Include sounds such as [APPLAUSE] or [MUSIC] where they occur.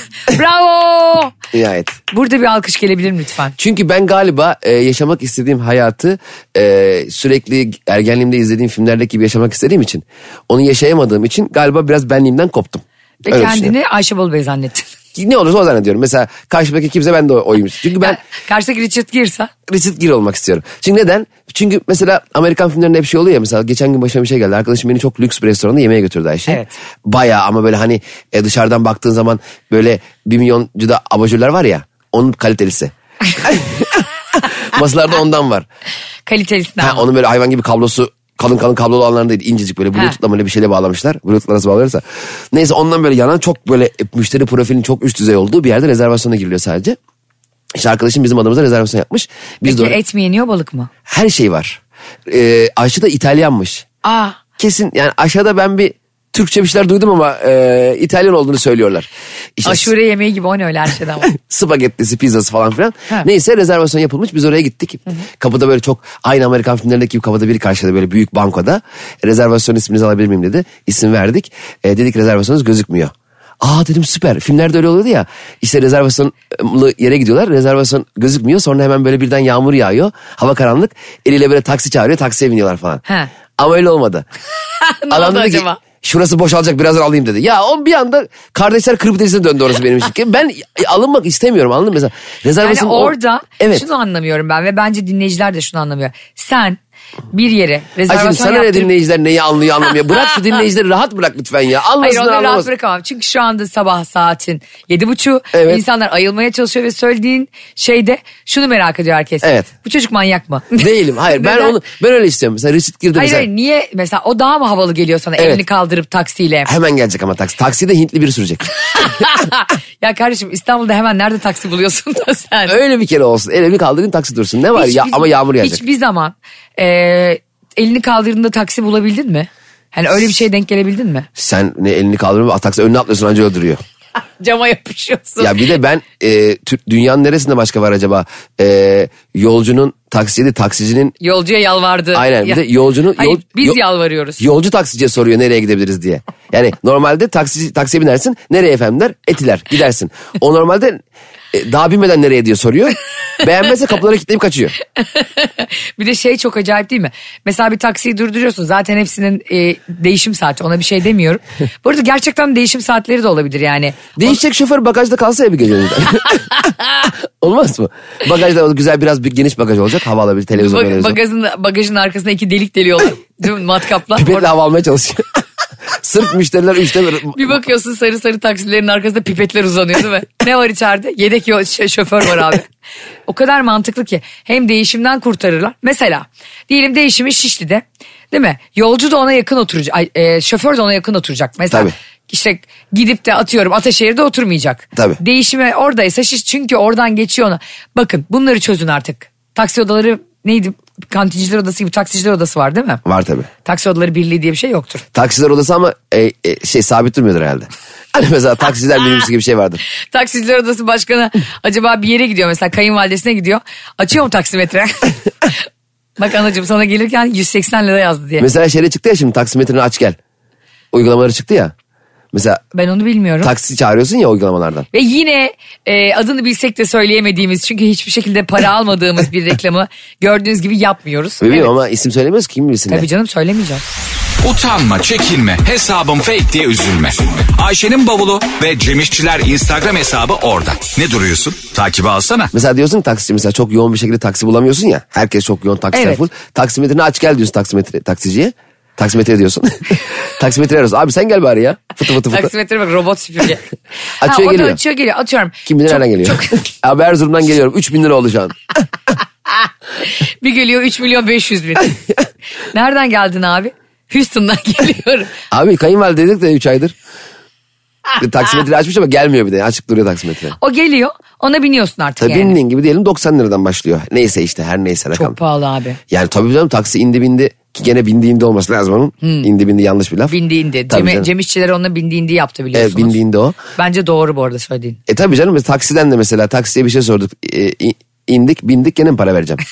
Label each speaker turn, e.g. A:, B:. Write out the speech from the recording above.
A: Bravo.
B: Nihayet.
A: Burada bir alkış gelebilir mi lütfen.
B: Çünkü ben galiba e, yaşamak istediğim hayatı e, sürekli ergenliğimde izlediğim filmlerdeki gibi yaşamak istediğim için onu yaşayamadığım için galiba biraz benliğimden koptum.
A: Ve
B: Öyle şey düşünüyorum.
A: kendini Ayşe Balıbey zannettin.
B: ne olursa o zannediyorum. Mesela karşımdaki kimse ben de o- oymuş. Çünkü ben
A: Karşıdaki Richard Girsa.
B: Richard Gere olmak istiyorum. Çünkü neden? Çünkü mesela Amerikan filmlerinde hep şey oluyor ya mesela geçen gün başıma bir şey geldi. Arkadaşım beni çok lüks bir restoranda yemeğe götürdü Ayşe.
A: Evet.
B: Baya ama böyle hani e, dışarıdan baktığın zaman böyle bir milyoncu da abajurlar var ya
A: [LAUGHS]
B: onun kalitelisi. Masalarda ondan var.
A: Kalitelisinden.
B: Ha, onun böyle hayvan gibi kablosu kalın kalın kablolu olanların değil incecik böyle bluetooth'la böyle bir şeyle bağlamışlar. Bluetooth'la nasıl bağlarsa. Neyse ondan böyle yanan çok böyle müşteri profilinin çok üst düzey olduğu bir yerde rezervasyona giriliyor sadece. İşte arkadaşım bizim adımıza rezervasyon yapmış. Biz
A: Peki
B: de oraya-
A: et mi yeniyor balık mı?
B: her şey var. Ee, Ayşe de İtalyanmış.
A: Aa.
B: Kesin yani aşağıda ben bir Türkçe bir şeyler duydum ama e, İtalyan olduğunu söylüyorlar. İşte
A: Aşure yemeği gibi o ne öyle her şeyden
B: [LAUGHS]
A: var.
B: spagettisi, pizzası falan filan.
A: Ha.
B: Neyse rezervasyon yapılmış biz oraya gittik. Kapıda böyle çok aynı Amerikan filmlerindeki gibi kapıda biri karşıladı böyle büyük bankoda. E, Rezervasyon isminizi alabilir miyim dedi. İsim verdik. E, dedik rezervasyonunuz gözükmüyor. Aa dedim süper. Filmlerde öyle oluyordu ya. İşte rezervasyonlu yere gidiyorlar. Rezervasyon gözükmüyor. Sonra hemen böyle birden yağmur yağıyor. Hava karanlık. Eliyle böyle taksi çağırıyor. Taksiye biniyorlar falan.
A: He.
B: Ama öyle olmadı.
A: ne
B: Adam
A: oldu
B: dedi ki
A: acaba?
B: şurası boşalacak birazdan alayım dedi. Ya o bir anda kardeşler kırpidesine döndü orası benim için. [LAUGHS] Ben e, alınmak istemiyorum anladın mı? Mesela
A: Yani
B: rezervasyon or-
A: orada
B: Evet.
A: şunu anlamıyorum ben ve bence dinleyiciler de şunu anlamıyor. Sen bir yere
B: Ay şimdi
A: rezervasyon
B: sana ne
A: yaptırıp
B: dinleyiciler neyi anlıyor anlamıyor. Bırak
A: [LAUGHS]
B: şu dinleyicileri rahat bırak lütfen ya.
A: Hayır
B: Anlasın
A: onları rahat
B: anlamaz.
A: bırakamam. Çünkü şu anda sabah saatin yedi buçu.
B: Evet.
A: İnsanlar ayılmaya çalışıyor ve söylediğin şeyde şunu merak ediyor herkes.
B: Evet.
A: Bu çocuk manyak mı?
B: [LAUGHS]
A: [LAUGHS]
B: Değilim hayır ben
A: Neden?
B: onu ben öyle istiyorum. Mesela Richard Gire'de
A: Hayır
B: mesela
A: hayır niye mesela o daha mı havalı geliyor sana
B: Evet.
A: elini kaldırıp
B: [LAUGHS]
A: taksiyle? [LAUGHS]
B: hemen gelecek ama taksi. Takside Hintli biri sürecek.
A: ya kardeşim İstanbul'da hemen nerede taksi buluyorsun da sen?
B: öyle bir kere olsun. El elini kaldırın taksi dursun. Ne var
A: Hiçbir-
B: ya ama yağmur yağacak.
A: Hiçbir zaman e, elini kaldırdığında taksi bulabildin mi? Hani öyle bir şeye denk gelebildin mi?
B: Sen ne elini kaldırma taksi önüne atlıyorsun anca öldürüyor.
A: Cama yapışıyorsun.
B: [LAUGHS] Ya bir de ben e, Türk- dünyanın neresinde başka var acaba? E, yolcunun taksiydi, taksicinin
A: Yolcuya yalvardı.
B: Aynen, bir
A: Ya-
B: de yolcunu-
A: Hayır,
B: yol-
A: biz
B: yol-
A: yalvarıyoruz.
B: yolcu taksiciye soruyor nereye gidebiliriz diye. Yani normalde taksici taksiye binersin nereye efendim der etiler gidersin. O normalde e, daha binmeden nereye diye soruyor. Beğenmezse kapılara kilitleyip kaçıyor.
A: [LAUGHS] Bir de şey çok acayip değil mi? Mesela bir taksiyi durduruyorsun. Zaten hepsinin e, değişim saati. Ona bir şey demiyorum. Bu arada gerçekten değişim saatleri de olabilir yani.
B: Değişecek şoför bagajda kalsa ya bir gece önceden. [LAUGHS] Olmaz mı? Bagajda güzel biraz bir geniş bagaj olacak. Hava alabilir televizyon.
A: Bag-
B: televizyon.
A: bagajın, bagajın arkasına iki delik deliyorlar. Değil mi? Matkapla.
B: Pipetle hava almaya çalışıyor. [LAUGHS] Sırf müşteriler üçte bir-
A: Bir bakıyorsun sarı sarı taksilerin arkasında pipetler uzanıyor
B: [LAUGHS]
A: değil mi? ne var içeride? Yedek yo- şö- şoför var abi. o kadar mantıklı ki hem değişimden kurtarırlar. Mesela diyelim değişimi Şişli'de değil mi? Yolcu da ona yakın oturacak. Ay, e, şoför de ona yakın oturacak. Mesela
B: Tabii.
A: işte gidip de atıyorum Ataşehir'de oturmayacak.
B: Tabii.
A: Değişime oradaysa Şiş çünkü oradan geçiyor ona. Bakın bunları çözün artık. Taksi odaları neydi? Kantinciler odası gibi taksiciler odası var değil mi?
B: Var tabii.
A: Taksi odaları birliği diye bir şey yoktur.
B: Taksiler odası ama e, e, şey sabit durmuyordur
A: [LAUGHS]
B: herhalde. Hani mesela taksiciler minibüsü gibi bir şey vardır.
A: Taksiciler Odası Başkanı acaba bir yere gidiyor mesela kayınvalidesine gidiyor. Açıyor mu taksimetre? [LAUGHS] Bak anacığım sana gelirken 180 lira yazdı diye.
B: Mesela şeyle çıktı ya şimdi taksimetreni aç gel. Uygulamaları çıktı ya. Mesela
A: Ben onu bilmiyorum.
B: taksi çağırıyorsun ya uygulamalardan.
A: Ve yine e, adını bilsek de söyleyemediğimiz çünkü hiçbir şekilde para almadığımız bir reklamı gördüğünüz gibi yapmıyoruz.
B: Bebeğim
A: Evet.
B: ama isim söylemiyoruz ki kim bilsin ne.
A: Tabii canım söylemeyeceğim.
C: Utanma, çekinme, hesabım fake diye üzülme. Ayşe'nin bavulu ve Cemişçiler Instagram hesabı orada. Ne duruyorsun? Takibi alsana.
B: Mesela diyorsun ki taksici mesela çok yoğun bir şekilde taksi bulamıyorsun ya. Herkes çok yoğun taksiler
A: Evet.
B: full. Taksimetreni aç gel diyorsun taksimetre, taksiciye. Taksimetre
A: [LAUGHS]
B: diyorsun. taksimetre arıyorsun. Abi sen gel bari ya. Fıtı fıtı fıtı.
A: Taksimetre bak robot süpürge.
B: [LAUGHS] Açıyor
A: o da
B: geliyor.
A: açıyor geliyor. Atıyorum.
B: Kim bilir
A: Çok- [LAUGHS]
B: nereden geliyor. Abi Erzurum'dan geliyorum. 3000 lira oldu şu an.
A: Bir geliyor 3 milyon 500
B: [LAUGHS]
A: bin. Nereden geldin abi? Houston'dan [LAUGHS] geliyorum.
B: Abi kayınvalide dedik de 3 aydır.
A: Ah,
B: Bir taksimetre açmış ama gelmiyor bir de. Açık duruyor taksimetre.
A: O geliyor ona biniyorsun artık
B: Tabii
A: yani.
B: bindiğin gibi diyelim 90 liradan başlıyor. Neyse işte her neyse rakam.
A: Çok pahalı abi.
B: Yani tabii canım taksi indi bindi. Ki gene bindiğinde olması lazım onun. İndi bindi yanlış bir laf.
A: Hmm. Bindiğinde.
B: Tabii
A: Cem,
B: canım.
A: Cem İşçiler onunla bindiğinde yaptı biliyorsunuz.
B: Evet, bindiğinde o.
A: Bence doğru bu arada söylediğin. [LAUGHS]
B: E tabii canım biz taksiden de mesela taksiye bir şey sorduk. E, in- indik bindik gene mi para vereceğim?